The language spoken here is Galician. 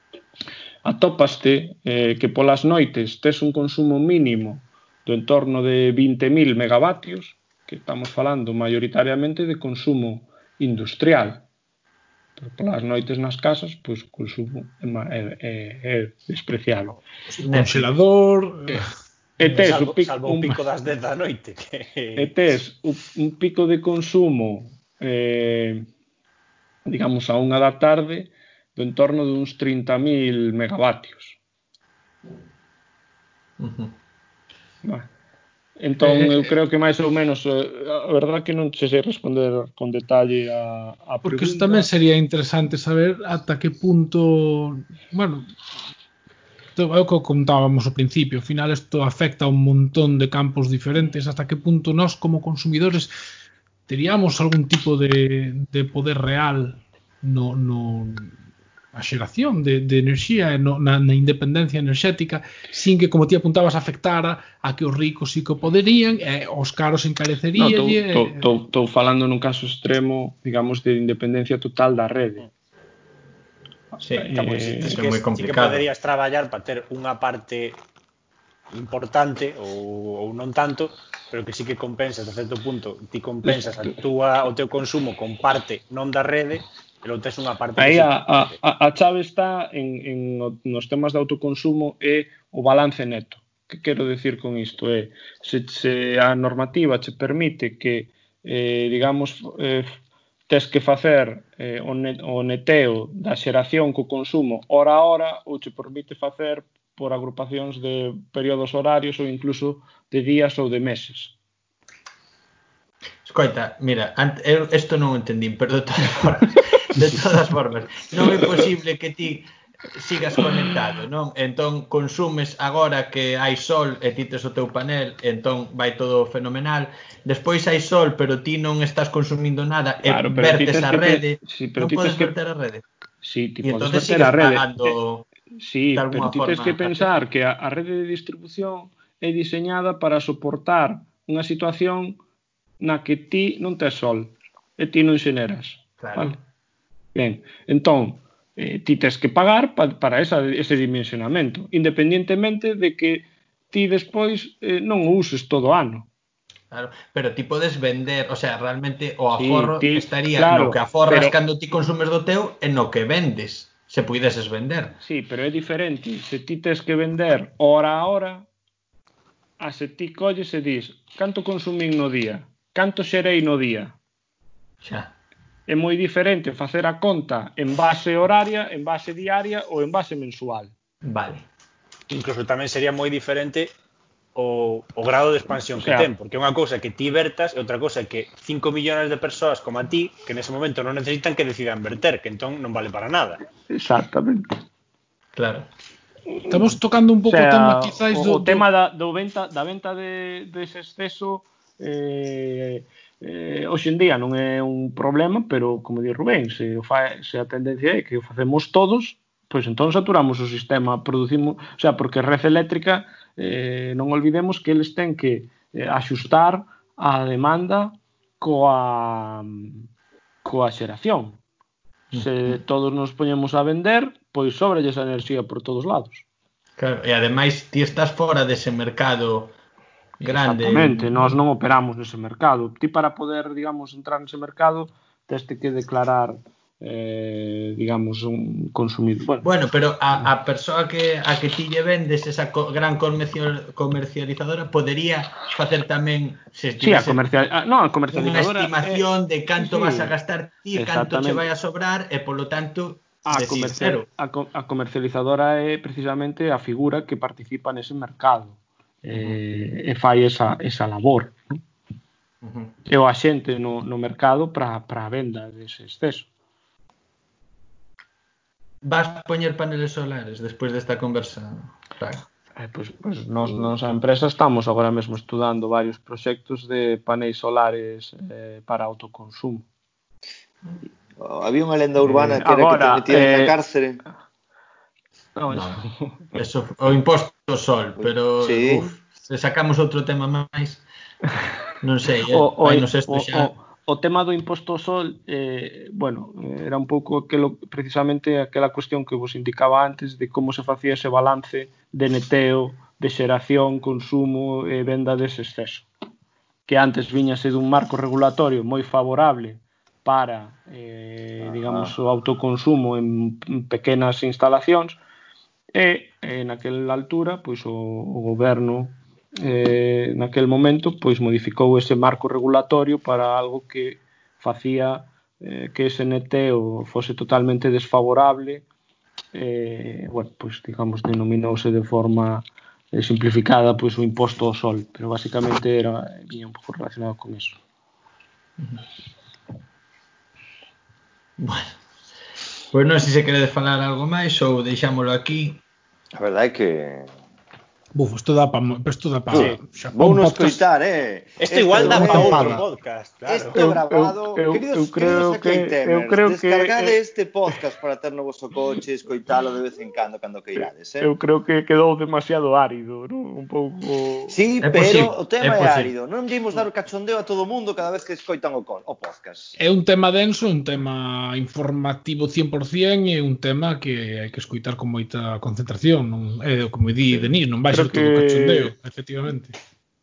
atópaste eh, que polas noites tes un consumo mínimo do entorno de 20.000 megavatios, que estamos falando maioritariamente de consumo industrial. Pero polas noites nas casas, pois o consumo é, é, é despreciable. Pois, un congelador... É, eh, e tes salvo, o pico, salvo un, pico das 10 da noite. Que... E tes un pico de consumo eh, digamos a unha da tarde do entorno duns 30.000 megavatios. Uh -huh. Entón, eh, eu eh. creo que máis ou menos, eh, a verdad que non se sei responder con detalle a, a Porque isto tamén sería interesante saber ata que punto, bueno, é o que contábamos ao principio, ao final isto afecta a un montón de campos diferentes, hasta que punto nós como consumidores teríamos algún tipo de, de poder real no, no, a xeración de, de enerxía no, na, na independencia enerxética sin que, como ti apuntabas, afectara a que os ricos sí que poderían e eh, os caros encarecerían. No, estou, falando nun caso extremo, digamos, de independencia total da rede. Sí, eh, sí, sí, que, moi complicado. Sí que poderías traballar para ter unha parte importante ou, ou non tanto pero que sí que compensas a certo punto, ti compensas a túa, o teu consumo con parte non da rede, pero tes unha parte Aí a, a, a chave está en, en nos temas de autoconsumo e o balance neto. Que quero decir con isto? É, se, se a normativa che permite que, eh, digamos, eh, tes que facer eh, o, net, o neteo da xeración co consumo hora a hora ou che permite facer por agrupacións de períodos horarios ou incluso de días ou de meses. Escoita, mira, eu isto non entendín, pero de todas formas, de todas formas, non é posible que ti sigas conectado, non? Entón consumes agora que hai sol e ti tes o teu panel, entón vai todo fenomenal. Despois hai sol, pero ti non estás consumindo nada claro, e vertes a rede. Que, sí, pero non podes que, verter a rede. Sí, ti podes verter a rede. Pagando... Eh, Sí, pero ti tens que pensar que a, a rede de distribución é diseñada para soportar unha situación na que ti non tes sol e ti non xeneras. Claro. Vale? Ben, entón, eh, ti tes que pagar pa, para esa, ese dimensionamento, independientemente de que ti despois eh, non o uses todo o ano. Claro, pero ti podes vender, o sea, realmente o aforro sí, ti, estaría claro, no que aforras pero, cando ti consumes do teu e no que vendes se puideses vender. Sí, pero é diferente. Se ti tes que vender hora a hora, a se ti colles e dis canto consumín no día, canto xerei no día. Xa. É moi diferente facer a conta en base horaria, en base diaria ou en base mensual. Vale. Incluso tamén sería moi diferente o, o grado de expansión que ten, porque é unha cousa que ti vertas e outra cousa que 5 millóns de persoas como a ti, que nese momento non necesitan que decidan verter, que entón non vale para nada. Exactamente. Claro. Eh, estamos tocando un pouco o, sea, tema quizáis do, o tema da, do venta, da venta de, de ese exceso eh, eh, hoxe en día non é un problema, pero como di Rubén, se, o fa, se a tendencia é que o facemos todos, pois entón saturamos o sistema, producimos, o sea, porque Red Eléctrica eh, non olvidemos que eles ten que eh, axustar a demanda coa coa xeración. Mm. Se todos nos poñemos a vender, pois sobralles a enerxía por todos lados. Claro, e ademais ti estás fora dese mercado grande. Exactamente, nós non operamos nese mercado. Ti para poder, digamos, entrar nese mercado, teste que declarar eh, digamos, un consumidor. Bueno, bueno pero a, a persoa que a que ti lle vendes esa co gran comercial, comercializadora podería facer tamén se sí, a comercial, a, no, a comercializadora unha estimación eh, de canto sí, vas a gastar ti, canto che vai a sobrar e polo tanto a, comercial, a, a comercializadora é precisamente a figura que participa nese mercado eh, e fai esa, esa labor. Uh -huh. E o axente no, no mercado para a venda dese exceso. Vas poñer paneles solares despois desta conversa, Claro. Eh, pois, pois nos, nos a empresa estamos agora mesmo estudando varios proxectos de paneis solares eh, para autoconsumo. Había unha lenda urbana eh, que era agora, que te metían eh, na cárcere. No, no, eso, o imposto sol, pero sí. uf, se sacamos outro tema máis, non sei, eh, o, o, vai nos esto xa. O, o, o tema do imposto ao sol eh, bueno, era un pouco aquelo, precisamente aquela cuestión que vos indicaba antes de como se facía ese balance de neteo, de xeración, consumo e venda dese exceso que antes viñase dun marco regulatorio moi favorable para, eh, digamos, o autoconsumo en pequenas instalacións e en aquela altura, pois o, o goberno eh, naquel momento pois modificou ese marco regulatorio para algo que facía eh, que ese neteo fose totalmente desfavorable eh, bueno, pois digamos denominouse de forma eh, simplificada pois o imposto ao sol pero basicamente era viña un pouco relacionado con eso Bueno, pois pues non sei se queredes falar algo máis ou deixámolo aquí. A verdade é que Buf, isto dá pa, isto dá pa, sí. Vou non escoitar, eh. Isto igual dá pa outro podcast, claro. Este grabado, eu, eu, queridos, eu creo queridos que eu creo descargade este podcast para ter no vosso coche, escoitalo de vez en cando cando queirades, eh. Eu creo que quedou demasiado árido, non? Un pouco Sí, é pero posible, o tema é, é árido. Non dimos dar o cachondeo a todo o mundo cada vez que escoitan o, o podcast. É un tema denso, un tema informativo 100% e un tema que hai que escoitar con moita concentración, non é como di. Denis, non vai creo que... cachondeo, efectivamente.